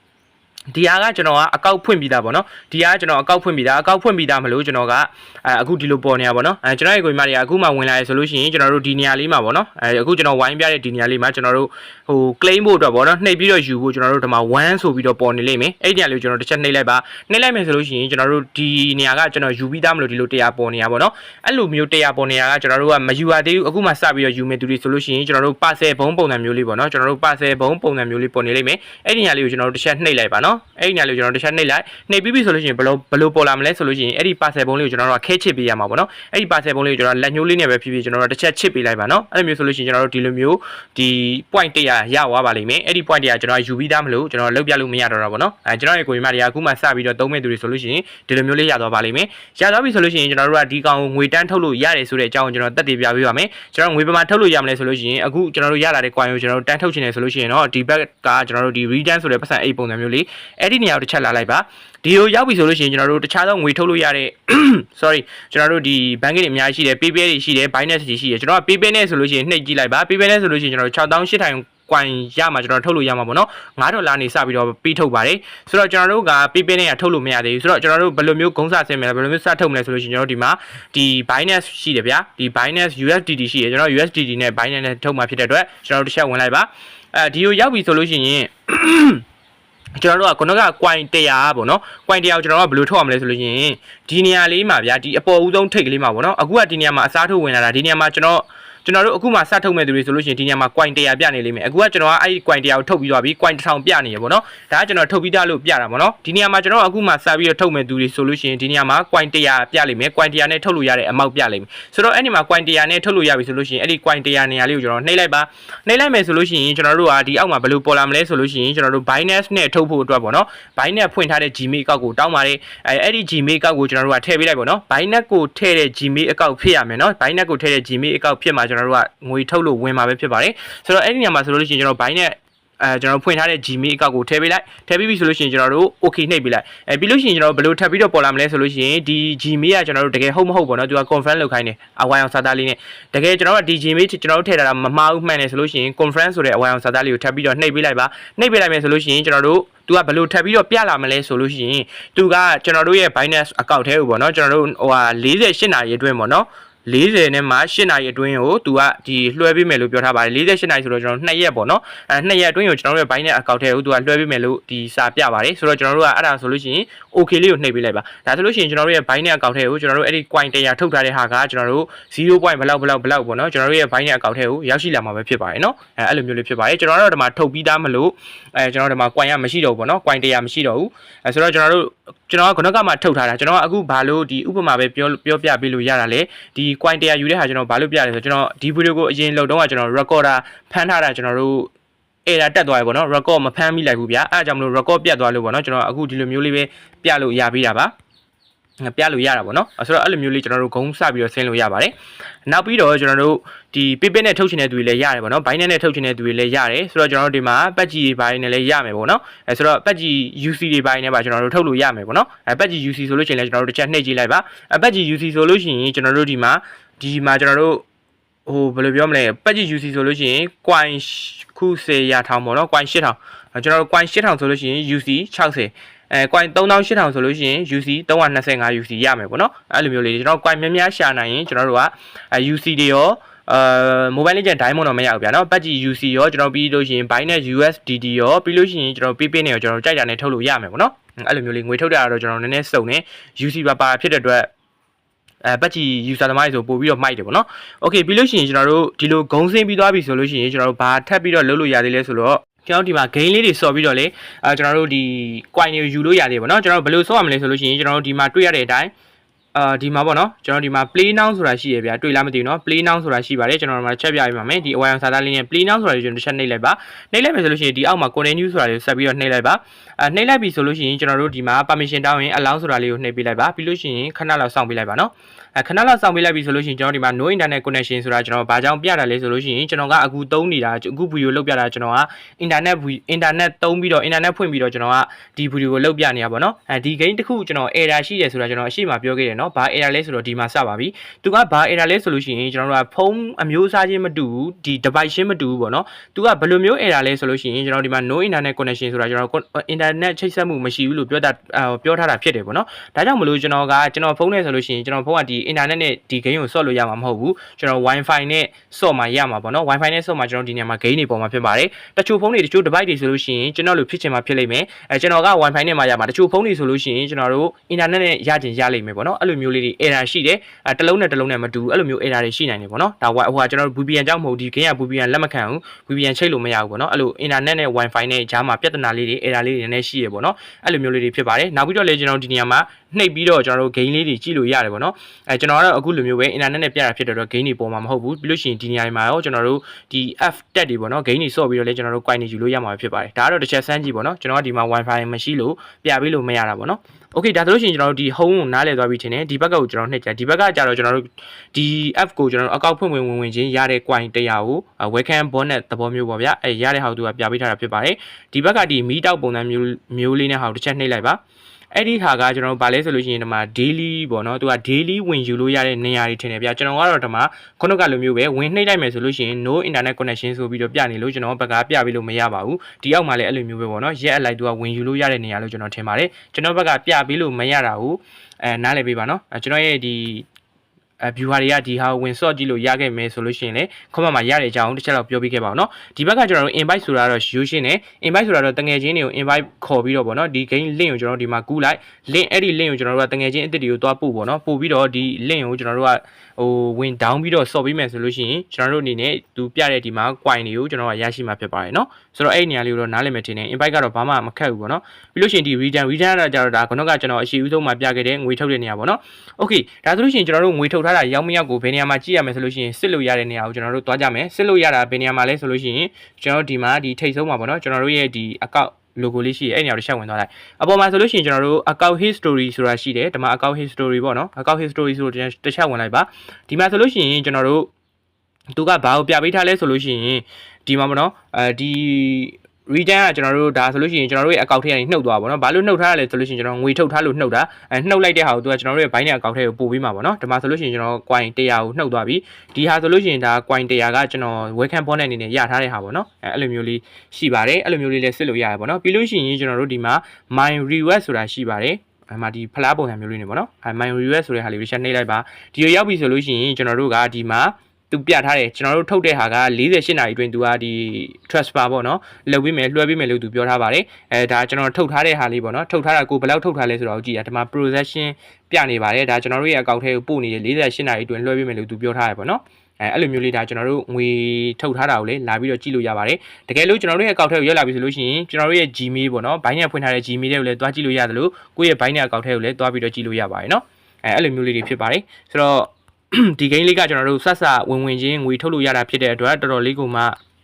ဒီဟာကကျွန်တော်ကအကောက်ဖွင့်ပြီးသားပေါ့နော်ဒီဟာကကျွန်တော်အကောက်ဖွင့်ပြီးသားအကောက်ဖွင့်ပြီးသားမလို့ကျွန်တော်ကအဲအခုဒီလိုပေါ်နေတာပေါ့နော်အဲကျွန်တော်ရဲ့ကိုကြီးမတွေကအခုမှဝင်လာရဆိုလို့ရှိရင်ကျွန်တော်တို့ဒီနေရာလေးမှာပေါ့နော်အဲအခုကျွန်တော်ဝိုင်းပြတဲ့ဒီနေရာလေးမှာကျွန်တော်တို့ဟို claim ဖို့အတွက်ပေါ့နော်နှိပ်ပြီးတော့ယူဖို့ကျွန်တော်တို့ဒီမှာ1ဆိုပြီးတော့ပေါ်နေလိမ့်မယ်အဲ့ဒီနေရာလေးကိုကျွန်တော်တစ်ချက်နှိပ်လိုက်ပါနှိပ်လိုက်မယ်ဆိုလို့ရှိရင်ကျွန်တော်တို့ဒီနေရာကကျွန်တော်ယူပြီးသားမလို့ဒီလိုတရားပေါ်နေတာပေါ့နော်အဲ့လိုမျိုးတရားပေါ်နေတာကကျွန်တော်တို့ကမယူရသေးဘူးအခုမှစပြီးတော့ယူမယ်သူတွေဆိုလို့ရှိရင်ကျွန်တော်တို့ parcel ဘုံပုံစံမျိုးလေးပေါ့နော်ကျွန်တော်တို့ parcel ဘုံပုံစံမျိုးလေးပေါ်နေလိမ့်မယ်အဲ့ဒီနေရာလေးကိုကျွန်တော်တို့တစ်ချက်နှိပ်လိုက်ပါနော်အဲ့ဒီနေရာလေးကိုကျွန်တော်တစ်ချက်နှိပ်လိုက်နှိပ်ပြီးပြီဆိုလို့ရှိရင်ဘယ်လိုဘယ်လိုပေါ်လာမလဲဆိုလို့ရှိရင်အဲ့ဒီ parcel ဘုံလေးကိုကျွန်တော်တို့ကခဲချစ်ပေးရမှာပေါ့နော်အဲ့ဒီ parcel ဘုံလေးကိုကျွန်တော်လက်ညှိုးလေးနဲ့ပဲဖြည်းဖြည်းကျွန်တော်တို့တစ်ချက်ချစ်ပေးလိုက်ပါနော်အဲ့လိုမျိုးဆိုလို့ရှိရင်ကျွန်တော်တို့ဒီလိုမျိုးဒီ point 100ရသွားပါလိမ့်မယ်အဲ့ဒီ point 100ကျွန်တော်ယူပြီးသားမလို့ကျွန်တော်လောက်ပြလို့မရတော့တာပေါ့နော်အဲကျွန်တော်ရဲ့ကိုယ်မတွေကအခုမှစပြီးတော့သုံးမဲ့သူတွေဆိုလို့ရှိရင်ဒီလိုမျိုးလေးရသွားပါလိမ့်မယ်ရသွားပြီဆိုလို့ရှိရင်ကျွန်တော်တို့ကဒီကောင်ငွေတန်းထုတ်လို့ရတယ်ဆိုတဲ့အကြောင်းကိုကျွန်တော်တက်တည်ပြပေးပါမယ်ကျွန်တော်ငွေပမာထုတ်လို့ရမလဲဆိုလို့ရှိရင်အခုကျွန်တော်တို့ရလာတဲ့ coin ကိုကျွန်တော်တို့တန်းထုတ်ချင်တယ်ဆိုလို့ရှိရင်တော့ဒီဘက်ကကျွန်တော်တို့ဒီ return ဆိုတဲ့ပတ်စံအိတ်ပုံစံမျိုးလေးအဲ့ဒီနေရာကိုတစ်ချက်လာလိုက်ပါဒီကိုရောက်ပြီဆိုလို့ရှိရင်ကျွန်တော်တို့တခြားသောငွေထုတ်လို့ရတဲ့ sorry ကျွန်တော်တို့ဒီ bank တွေအများကြီးရှိတယ် PayPal တွေရှိတယ် Binance တွေရှိတယ်ကျွန်တော်က PayPal နဲ့ဆိုလို့ရှိရင်နှိပ်ကြည့်လိုက်ပါ PayPal နဲ့ဆိုလို့ရှိရင်ကျွန်တော်တို့6000 8000ကွန်ရမှာကျွန်တော်ထုတ်လို့ရမှာပေါ့နော်9ဒေါ်လာနေစပြီးတော့ပြီးထုတ်ပါတယ်ဆိုတော့ကျွန်တော်တို့က PayPal နဲ့ထုတ်လို့မရသေးဘူးဆိုတော့ကျွန်တော်တို့ဘယ်လိုမျိုးဂုံးစဆင်းမလဲဘယ်လိုမျိုးစထုတ်မလဲဆိုလို့ရှိရင်ကျွန်တော်တို့ဒီမှာဒီ Binance ရှိတယ်ဗျာဒီ Binance USDT ရှိတယ်ကျွန်တော် USDT နဲ့ Binance နဲ့ထုတ်မှာဖြစ်တဲ့အတွက်ကျွန်တော်တို့တစ်ချက်ဝင်လိုက်ပါအဲဒီကိုရောက်ပြီဆိုလို့ရှိရင် ကျွန်တော်တို့ကခုနက coin 100ပေါ့နော် coin 100ကိုကျွန်တော်တို့ကဘယ်လိုထုတ်ရမလဲဆိုလို့ရှိရင်ဒီနေရာလေးမှာဗျာဒီအပေါ်ဦးဆုံးထိတ်ကလေးမှာပေါ့နော်အခုကဒီနေရာမှာအစားထိုးဝင်လာတာဒီနေရာမှာကျွန်တော် ကျွန်တော်တို့အခုမှစထုတ်မဲ့သူတွေဆိုလို့ရှိရင်ဒီညမှာ coin 100ပြနေလိမ့်မယ်အခုကကျွန်တော်ကအဲ့ဒီ coin 100ကိုထုတ်ပြီးသွားပြီ coin 1000ပြနေရပေါ့နော်ဒါကကျွန်တော်ထုတ်ပြီးသားလို့ပြတာပေါ့နော်ဒီညမှာကျွန်တော်အခုမှစပြီးတော့ထုတ်မဲ့သူတွေဆိုလို့ရှိရင်ဒီညမှာ coin 100ပြလိမ့်မယ် coin 100နဲ့ထုတ်လို့ရတဲ့အမောက်ပြလိမ့်မယ်ဆိုတော့အဲ့ဒီမှာ coin 100နဲ့ထုတ်လို့ရပြီဆိုလို့ရှိရင်အဲ့ဒီ coin 100နေရာလေးကိုကျွန်တော်နှိပ်လိုက်ပါနှိပ်လိုက်မယ်ဆိုလို့ရှိရင်ကျွန်တော်တို့ကဒီအောက်မှာဘယ်လိုပေါ်လာမလဲဆိုလို့ရှိရင်ကျွန်တော်တို့ Binance နဲ့ထုတ်ဖို့အတွက်ပေါ့နော် Binance ဖွင့်ထားတဲ့ Gmail အကောင့်ကိုတောင်းပါတယ်အဲအဲ့ဒီ Gmail အကောင့်ကိုကျွန်တော်တို့ကထည့်ပေးလိုက်ပေါ့နော် Binance ကိုထည့်တဲ့ Gmail အကောင့်ဖြစ်ရမယ်နော် Binance ကိုထည့်တဲ့ Gmail အကောင့်ဖြစ်မှာကျွန်တော်တို့ကငွေထုတ်လို့ဝင်မှာပဲဖြစ်ပါတယ်ဆိုတော့အဲ့ဒီနေရာမှာဆိုလို့ရှိရင်ကျွန်တော် Binance အဲကျွန်တော်ဖွင့်ထားတဲ့ Gmail အကောင့်ကိုထည့်ပေးလိုက်ထည့်ပြီးပြီဆိုလို့ရှိရင်ကျွန်တော်တို့ okay နှိပ်ပေးလိုက်အဲပြီးလို့ရှိရင်ကျွန်တော်ဘယ်လိုထပ်ပြီးတော့ပေါ်လာမလဲဆိုလို့ရှိရင်ဒီ Gmail ကကျွန်တော်တို့တကယ်ဟုတ်မဟုတ်ပေါ့နော်သူက confirm လုပ်ခိုင်းတယ်အဝိုင်းအောင်စာသားလေးနဲ့တကယ်ကျွန်တော်တို့ဒီ Gmail ကျွန်တော်တို့ထည့်ထားတာမမှားဘူးမှန်တယ်ဆိုလို့ရှိရင် conference ဆိုတဲ့အဝိုင်းအောင်စာသားလေးကိုထပ်ပြီးတော့နှိပ်ပေးလိုက်ပါနှိပ်ပေးလိုက်မယ်ဆိုလို့ရှိရင်ကျွန်တော်တို့သူကဘယ်လိုထပ်ပြီးတော့ပြလာမလဲဆိုလို့ရှိရင်သူကကျွန်တော်တို့ရဲ့ Binance account ထဲကိုပေါ့နော်ကျွန်တော်တို့ဟိုဟာ48နာရီအတွင်းပေါ့နော် 40နဲ့မှ8နာရီအတွင်းကိုသူကဒီလွှဲပေးမယ်လို့ပြောထားပါတယ်48နာရီဆိုတော့ကျွန်တော်2ရက်ပေါ့နော်အဲ2ရက်အတွင်းကိုကျွန်တော်တို့ရဲ့ဘိုင်းနဲ့အကောင့်ထဲကိုသူကလွှဲပေးမယ်လို့ဒီစာပြပါတယ်ဆိုတော့ကျွန်တော်တို့ကအဲ့ဒါဆိုလို့ရှိရင် okay လေးကိုနှိပ်ပေးလိုက်ပါဒါဆိုလို့ရှိရင်ကျွန်တော်တို့ရဲ့ဘိုင်းနဲ့အကောင့်ထဲကိုကျွန်တော်တို့အဲ့ဒီ coin 100ထုတ်ထားတဲ့ဟာကကျွန်တော်တို့ 0. ဘလောက်ဘလောက်ဘလောက်ပေါ့နော်ကျွန်တော်တို့ရဲ့ဘိုင်းနဲ့အကောင့်ထဲကိုရောက်ရှိလာမှာပဲဖြစ်ပါတယ်နော်အဲအဲ့လိုမျိုးလေးဖြစ်ပါတယ်ကျွန်တော်တို့ဒီမှာထုတ်ပြီးသားမလို့အဲကျွန်တော်တို့ဒီမှာ coin ရမရှိတော့ဘူးပေါ့နော် coin 100မရှိတော့ဘူးအဲဆိုတော့ကျွန်တော်တို့ကျွန်တော်ကခုနကမှထုတ်ထားတာကျွန်တော်ကအခုဘာလို့ဒီဥပမာပဲပြောပြောပြပေးလို့ရတာလဲဒီ coin 100ယူတဲ့ဟာကျွန်တော်ဘာလို့ပြလဲဆိုကျွန်တော်ဒီဗီဒီယိုကိုအရင်လုပ်တော့ကကျွန်တော် recorder ဖမ်းထားတာကျွန်တော်တို့ error တက်သွားပြီပေါ့နော် record မဖမ်းမိလိုက်ဘူးဗျာအဲအကြောင့်မလို့ record ပြတ်သွားလို့ပေါ့နော်ကျွန်တော်အခုဒီလိုမျိုးလေးပဲပြလို့ရပေးတာပါပြလို့ရတာပေါ့နော်ဆိုတော့အဲ့လိုမျိုးလေးကျွန်တော်တို့ဂုံးစပြီးတော့ဆင်းလို့ရပါတယ်နောက်ပြီးတော့ကျွန်တော်တို့ဒီပိပစ်နဲ့ထုတ်ချင်တဲ့သူတွေလည်းရတယ်ပေါ့နော်ဘိုင်းနဲ့ထုတ်ချင်တဲ့သူတွေလည်းရတယ်ဆိုတော့ကျွန်တော်တို့ဒီမှာပတ်ကြီးဘိုင်းနဲ့လည်းရမယ်ပေါ့နော်အဲဆိုတော့ပတ်ကြီး UC တွေဘိုင်းနဲ့ပါကျွန်တော်တို့ထုတ်လို့ရမယ်ပေါ့နော်အဲပတ်ကြီး UC ဆိုလို့ရှိရင်လည်းကျွန်တော်တို့တစ်ချက်နှိပ်ကြည့်လိုက်ပါအဲပတ်ကြီး UC ဆိုလို့ရှိရင်ကျွန်တော်တို့ဒီမှာဒီမှာကျွန်တော်တို့ ဟိုဘယ်လိုပြောမလဲပက်ကြီး UC ဆိုလို့ရှိရင် coin ခု10ရာထောင်ပေါ့နော် coin 8000ကျွန်တော်တို့ coin 8000ဆိုလို့ရှိရင် UC 60အဲ coin 3800ဆိုလို့ရှိရင် UC 325 UC ရမယ်ပေါ့နော်အဲ့လိုမျိုးလေးကျွန်တော် coin များများရှာနိုင်ရင်ကျွန်တော်တို့က UC တွေရောအာ mobile legend diamond တော့မရဘူးဗျာနော် PUBG UC ရောကျွန်တော်ပြီးလို့ရှိရင် Binance USDT ရောပြီးလို့ရှိရင်ကျွန်တော် PayPay နဲ့ရောကျွန်တော်ကြိုက်တာနဲ့ထုတ်လို့ရမယ်ပေါ့နော်အဲ့လိုမျိုးလေးငွေထုတ်တာတော့ကျွန်တော်နည်းနည်းစုံနေ UC ပါပါဖြစ်တဲ့အတွက် အဲပတ်ချီ user သမားတွေဆိုပို့ပြီးတော့မိုက်တယ်ပေါ့နော်။ Okay ပြီးလို့ရှိရင်ကျွန်တော်တို့ဒီလိုဂုံးစင်းပြီးသွားပြီဆိုလို့ရှိရင်ကျွန်တော်တို့ဘာထပ်ပြီးတော့လုပ်လို့ရသေးလဲဆိုတော့ကျွန်တော်ဒီမှာ gain လေးတွေစော်ပြီးတော့လေအဲကျွန်တော်တို့ဒီ coin တွေယူလို့ရတယ်ပေါ့နော်ကျွန်တော်တို့ဘယ်လိုစော်ရမလဲဆိုလို့ရှိရင်ကျွန်တော်တို့ဒီမှာတွေ့ရတဲ့အတိုင်း အာဒီမှာပေါ့နော်ကျွန်တော်ဒီမှာ play now ဆိုတာရှိရဗျာတွေ့လားမသိဘူးနော် play now ဆိုတာရှိပါတယ်ကျွန်တော်တို့မှာချက်ပြပေးပါမယ်ဒီ OYM စာသားလေးနဲ့ play now ဆိုတာကျွန်တော်တစ်ချက်နှိပ်လိုက်ပါနှိပ်လိုက်မယ်ဆိုလို့ရှိရင်ဒီအောက်မှာ continue ဆိုတာလေးဆက်ပြီးတော့နှိပ်လိုက်ပါအဲနှိပ်လိုက်ပြီဆိုလို့ရှိရင်ကျွန်တော်တို့ဒီမှာ permission တောင်းရင် allow ဆိုတာလေးကိုနှိပ်ပေးလိုက်ပါပြီးလို့ရှိရင်ခဏလောက်စောင့်ပေးလိုက်ပါနော်အဲခဏလောက်စောင့်ပေးလိုက်ပြီဆိုလို့ရှိရင်ကျွန်တော်ဒီမှာ no internet connection ဆိုတာကျွန်တော်ဘာကြောင့်ပြတာလဲဆိုလို့ရှိရင်ကျွန်တော်ကအခုသုံးနေတာအခု video လုပ်ပြတာကျွန်တော်က internet internet သုံးပြီးတော့ internet ဖွင့်ပြီးတော့ကျွန်တော်ကဒီ video ကိုလုပ်ပြနေတာပေါ့နော်အဲဒီ game တစ်ခုကျွန်တော် error ရှိတယ်ဆိုတာကျွန်တော်အရှိမပြောခဲ့တယ်နော်ဘာ error လဲဆိုတော့ဒီမှာစပါပြီသူကဘာ error လဲဆိုလို့ရှိရင်ကျွန်တော်တို့ကဖုန်းအမျိုးအစားချင်းမတူဘူးဒီ device ချင်းမတူဘူးပေါ့နော်သူကဘယ်လိုမျိုး error လဲဆိုလို့ရှိရင်ကျွန်တော်ဒီမှာ no internet connection ဆိုတာကျွန်တော် internet ချိတ်ဆက်မှုမရှိဘူးလို့ပြောတာပြောထားတာဖြစ်တယ်ပေါ့နော်ဒါကြောင့်မလို့ကျွန်တော်ကကျွန်တော်ဖုန်းနဲ့ဆိုလို့ရှိရင်ကျွန်တော်ဖုန်းကဒီ internet နဲ့ဒီ game ကိုဆော့လို့ရမှာမဟုတ်ဘူးကျွန်တော် wifi နဲ့ဆော့မှာရမှာပေါ့နော် wifi နဲ့ဆော့မှာကျွန်တော်ဒီနေရာမှာ game တွေပေါ်မှာဖြစ်ပါတယ်တချို့ဖုန်းတွေတချို့ device တွေဆိုလို့ရှိရင်ကျွန်တော်လိုဖြစ်ချင်မှာဖြစ်လိမ့်မယ်အဲကျွန်တော်က wifi နဲ့မှာရမှာတချို့ဖုန်းတွေဆိုလို့ရှိရင်ကျွန်တော်တို့ internet နဲ့ရချင်ရလိမ့်မယ်ပေါ့နော်အဲ့လိုမျိုးလေးတွေ error ရှိတယ်အဲတစ်လုံးနဲ့တစ်လုံးနဲ့မတူဘူးအဲ့လိုမျိုး error တွေရှိနိုင်တယ်ပေါ့နော်ဒါဟိုကကျွန်တော်တို့ VPN ကြောင့်မဟုတ်ဒီ game က VPN လက်မခံဘူး VPN ချိတ်လို့မရဘူးပေါ့နော်အဲ့လို internet နဲ့ wifi နဲ့ကြားမှာပြဿနာလေးတွေ error လေးတွေနည်းနည်းရှိရပေါ့နော်အဲ့လိုမျိုးလေးတွေဖြစ်ပါတယ်နောက်ပြီးတော့လေကျွန်တော်ဒီနေရာမှာနှိပ်ပြီးတော့ကျွန်တော်တို့ game လေးတွေကြည့်လို့ရတယ်ပေါ့နော်အဲကျွန်တော်ကတော့အခုလိုမျိုးပဲ internet နဲ့ပြတာဖြစ်တဲ့တော့ game တွေပေါ်မှာမဟုတ်ဘူးပြီးလို့ရှိရင်ဒီနေရာမှာရောကျွန်တော်တို့ဒီ F တက်တွေပေါ့နော် game တွေဆော့ပြီးတော့လေကျွန်တော်တို့ coin တွေယူလို့ရမှာဖြစ်ပါတယ်ဒါကတော့တစ်ချက်စမ်းကြည့်ပေါ့နော်ကျွန်တော်ကဒီမှာ wifi မရှိလို့ပြပေးလို့မရတာပေါ့နော် Okay ဒါဆိုလို့ရှိရင်ကျွန်တော်တို့ဒီ home ကိုနားလည်သွားပြီထင်တယ်ဒီဘက်ကကိုကျွန်တော်နှိပ်ကြဒီဘက်ကကြတော့ကျွန်တော်တို့ဒီ app ကိုကျွန်တော်တို့အကောင့်ဖွင့်ဝင်ဝင်ဝင်ချင်းရတဲ့ coin တရားကို welcome bonus သဘောမျိုးပေါ့ဗျာအဲရတဲ့ဟာကိုသူကပြပေးထားတာဖြစ်ပါတယ်ဒီဘက်ကဒီမီးတောက်ပုံစံမျိုးမျိုးလေးနဲ့ဟာကိုတစ်ချက်နှိပ်လိုက်ပါ အဲ့ဒီဟာကကျွန်တော်တို့ဗာလဲဆိုလို့ရှိရင်ဒီမှာ daily ပေါ့နော်သူက daily ဝင်ယူလို့ရတဲ့နေရာတွေထင်တယ်ဗျာကျွန်တော်ကတော့ဒီမှာခုနကလိုမျိုးပဲဝင်နှိပ်လိုက်မယ်ဆိုလို့ရှိရင် no internet connection ဆိုပြီးတော့ပြနေလို့ကျွန်တော်ဘက်ကပြပေးလို့မရပါဘူးဒီအောက်မှာလည်းအဲ့လိုမျိုးပဲပေါ့နော်ရက်အလိုက်သူကဝင်ယူလို့ရတဲ့နေရာလို့ကျွန်တော်ထင်ပါတယ်ကျွန်တော်ဘက်ကပြပေးလို့မရတာကိုအဲနားလည်ပေးပါနော်ကျွန်တော်ရဲ့ဒီအဲ viewer တွေကဒီဟာဝင်ဆော့ကြည့်လို့ရခဲ့မယ်ဆိုလို့ရှိရင်လေ comment မှာရတဲ့အကြောင်းတစ်ချက်တော့ပြောပြခဲ့ပါအောင်เนาะဒီဘက်ကကျွန်တော်တို့ invite ဆိုတာတော့ user နဲ့ invite ဆိုတာတော့တငယ်ချင်းတွေကို invite ခေါ်ပြီးတော့ဗောနော်ဒီ game link ကိုကျွန်တော်တို့ဒီမှာကူးလိုက် link အဲ့ဒီ link ကိုကျွန်တော်တို့ကတငယ်ချင်းအသစ်တွေကိုသွားပို့ဗောနော်ပို့ပြီးတော့ဒီ link ကိုကျွန်တော်တို့ကဟိုဝင် down ပြီးတော့ဆော့ပေးမယ်ဆိုလို့ရှိရင်ကျွန်တော်တို့အနေနဲ့သူပြတဲ့ဒီမှာ coin တွေကိုကျွန်တော်ကရရှိမှာဖြစ်ပါတယ်เนาะဆိုတော့အဲ့ဒီနေရာလေးကိုတော့နားလည်မယ်ထင်တယ် invite ကတော့ဘာမှမခက်ဘူးဗောနော်ပြီးလို့ရှိရင်ဒီ return return ကတော့ကြတော့ဒါကတော့ကျွန်တော်အရှိဦးဆုံးမှာပြခဲ့တဲ့ငွေထုတ်တဲ့နေရာဗောနော် okay ဒါဆိုလို့ရှိရင်ကျွန်တော်တို့ငွေထုတ်ထားတာရောက်မရောက်ကိုဘယ်နေရာမှာကြည့်ရမယ်ဆိုလို့ရှိရင်စစ်လို့ရတဲ့နေရာကိုကျွန်တော်တို့သွားကြမယ်စစ်လို့ရတာဘယ်နေရာမှာလဲဆိုလို့ရှိရင်ကျွန်တော်တို့ဒီမှာဒီထိတ်ဆုံးမှာဗောနော်ကျွန်တော်တို့ရဲ့ဒီ account logo လေးရှိတယ်အဲ့နေရာကိုတစ်ချက်ဝင်သွားလိုက်အပေါ်မှာဆိုလို့ရှိရင်ကျွန်တော်တို့ account history ဆိုတာရှိတယ်ဒီမှာ account history ပေါ့နော် account history ဆိုတော့တစ်ချက်ဝင်လိုက်ပါဒီမှာဆိုလို့ရှိရင်ကျွန်တော်တို့သူကဘာကိုပြပေးထားလဲဆိုလို့ရှိရင်ဒီမှာပေါ့နော်အဲဒီ return ကကျွန်တော်တို့ဒါဆိုလို့ရှိရင်ကျွန်တော်တို့ရဲ့ account ထဲကနေနှုတ်သွားပါတော့။ဘာလို့နှုတ်ထားရလဲဆိုလို့ရှိရင်ကျွန်တော်ငွေထုတ်ထားလို့နှုတ်တာ။အဲနှုတ်လိုက်တဲ့ဟာကိုသူကကျွန်တော်တို့ရဲ့ Binance account ထဲကိုပို့ပေးမှာပေါ့နော်။ဒီမှာဆိုလို့ရှိရင်ကျွန်တော် coin 100ကိုနှုတ်သွားပြီ။ဒီဟာဆိုလို့ရှိရင်ဒါ coin 100ကကျွန်တော် welcome bonus အနေနဲ့ရထားတဲ့ဟာပေါ့နော်။အဲအဲ့လိုမျိုးလေးရှိပါတယ်။အဲ့လိုမျိုးလေးလည်းစစ်လို့ရတယ်ပေါ့နော်။ပြီးလို့ရှိရင်ကျွန်တော်တို့ဒီမှာ my reward ဆိုတာရှိပါတယ်။အဲ့မှာဒီဖလားပုံစံမျိုးလေးနေပေါ့နော်။အဲ my reward ဆိုတဲ့ဟာလေးကိုရှင်းနှိပ်လိုက်ပါ။ဒီရောက်ပြီဆိုလို့ရှိရင်ကျွန်တော်တို့ကဒီမှာ သူပြထားတယ်ကျွန်တော်တို့ထုတ်တဲ့ဟာက48နာရီအတွင်းသူကဒီ transfer ပေါ့နော်လုပ်ပေးမယ်လွှဲပေးမယ်လို့သူပြောထားပါတယ်အဲဒါကျွန်တော်ထုတ်ထားတဲ့ဟာလေးပေါ့နော်ထုတ်ထားတာကိုဘယ်လောက်ထုတ်ထားလဲဆိုတော့ကြည့်ရဒီမှာ procession ပြနေပါတယ်ဒါကျွန်တော်တို့ရဲ့အကောင့်ထဲကိုပို့နေတယ်48နာရီအတွင်းလွှဲပေးမယ်လို့သူပြောထားတယ်ပေါ့နော်အဲအဲ့လိုမျိုးလေးဒါကျွန်တော်တို့ငွေထုတ်ထားတာကိုလည်းလာပြီးတော့ကြည့်လို့ရပါတယ်တကယ်လို့ကျွန်တော်တို့ရဲ့အကောင့်ထဲကိုရောက်လာပြီဆိုလို့ရှိရင်ကျွန်တော်တို့ရဲ့ Gmail ပေါ့နော်ဘိုင်းနဲ့ဖွင့်ထားတဲ့ Gmail တွေကိုလည်းတွားကြည့်လို့ရတယ်လို့ကိုယ့်ရဲ့ဘိုင်းနဲ့အကောင့်ထဲကိုလည်းတွားပြီးတော့ကြည့်လို့ရပါတယ်နော်အဲအဲ့လိုမျိုးလေးတွေဖြစ်ပါတယ်ဆိုတော့ ဒီ game လေးကကျွန်တော်တို့ဆက်ဆက်ဝင်ဝင်ချင်းငွေထုတ်လို့ရတာဖြစ်တဲ့အတွက်တော်တော်လေးကိုမှ